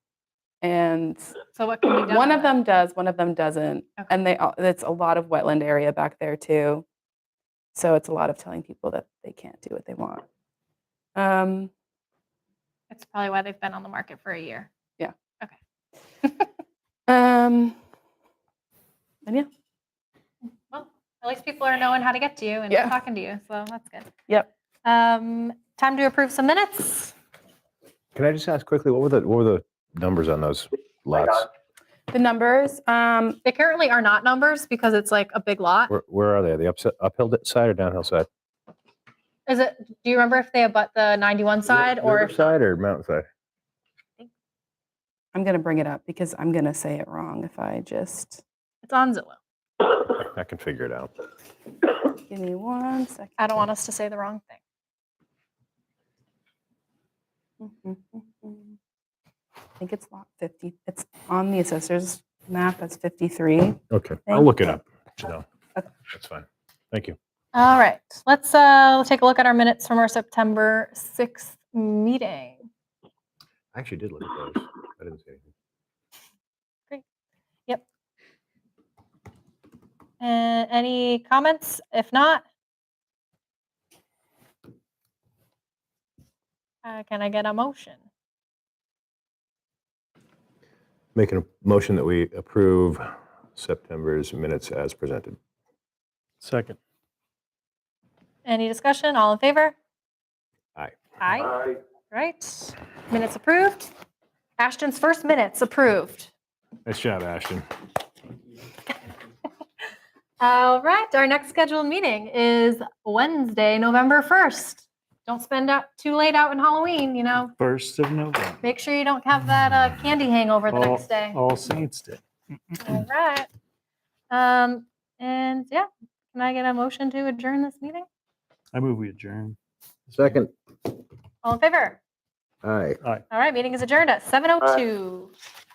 and So what can be done? one with of it? them does, one of them doesn't, Okay. and they all, it's a lot of wetland area back there too. So it's a lot of telling people that they can't do what they want. Um, That's probably why they've been on the market for a year. um, Well, at least people are knowing how to get to you and Yeah. talking to you, so that's good. Yep. Um, time to approve some minutes. Can I just ask quickly, what were the, what were the numbers on those lots? the numbers, um, They currently are not numbers because it's like a big lot. Where, where are they? The upset, uphill side or downhill side? Is it? Do you remember if they abut the 91 side or if Side or mountain side? I'm gonna bring it up because I'm gonna say it wrong if I just it's on Zillow? I can figure it out. give me one second. I don't want us to say the wrong thing. I think it's lot 50. It's on the assessor's map. That's 53. Okay, Thank I'll look it you. up. No, Okay. that's fine. Thank you. All right, let's uh take a look at our minutes from our September 6th meeting. I actually did look at those. I didn't see anything. Uh, any comments? If not, uh, can I get a motion? Making a motion that we approve September's minutes as presented. Second. Any discussion? All in favor? Aye. Aye. Right. Minutes approved. Ashton's first minutes approved. Nice job, Ashton. All right. Our next scheduled meeting is Wednesday, November 1st. Don't spend out too late out in Halloween, you know. First of November. Make sure you don't have that uh, candy hangover the All- next day. All Saints Day. All right. Um, and yeah, can I get a motion to adjourn this meeting? I move we adjourn. Second, All in favor? aye. All right, meeting is adjourned at 7:02.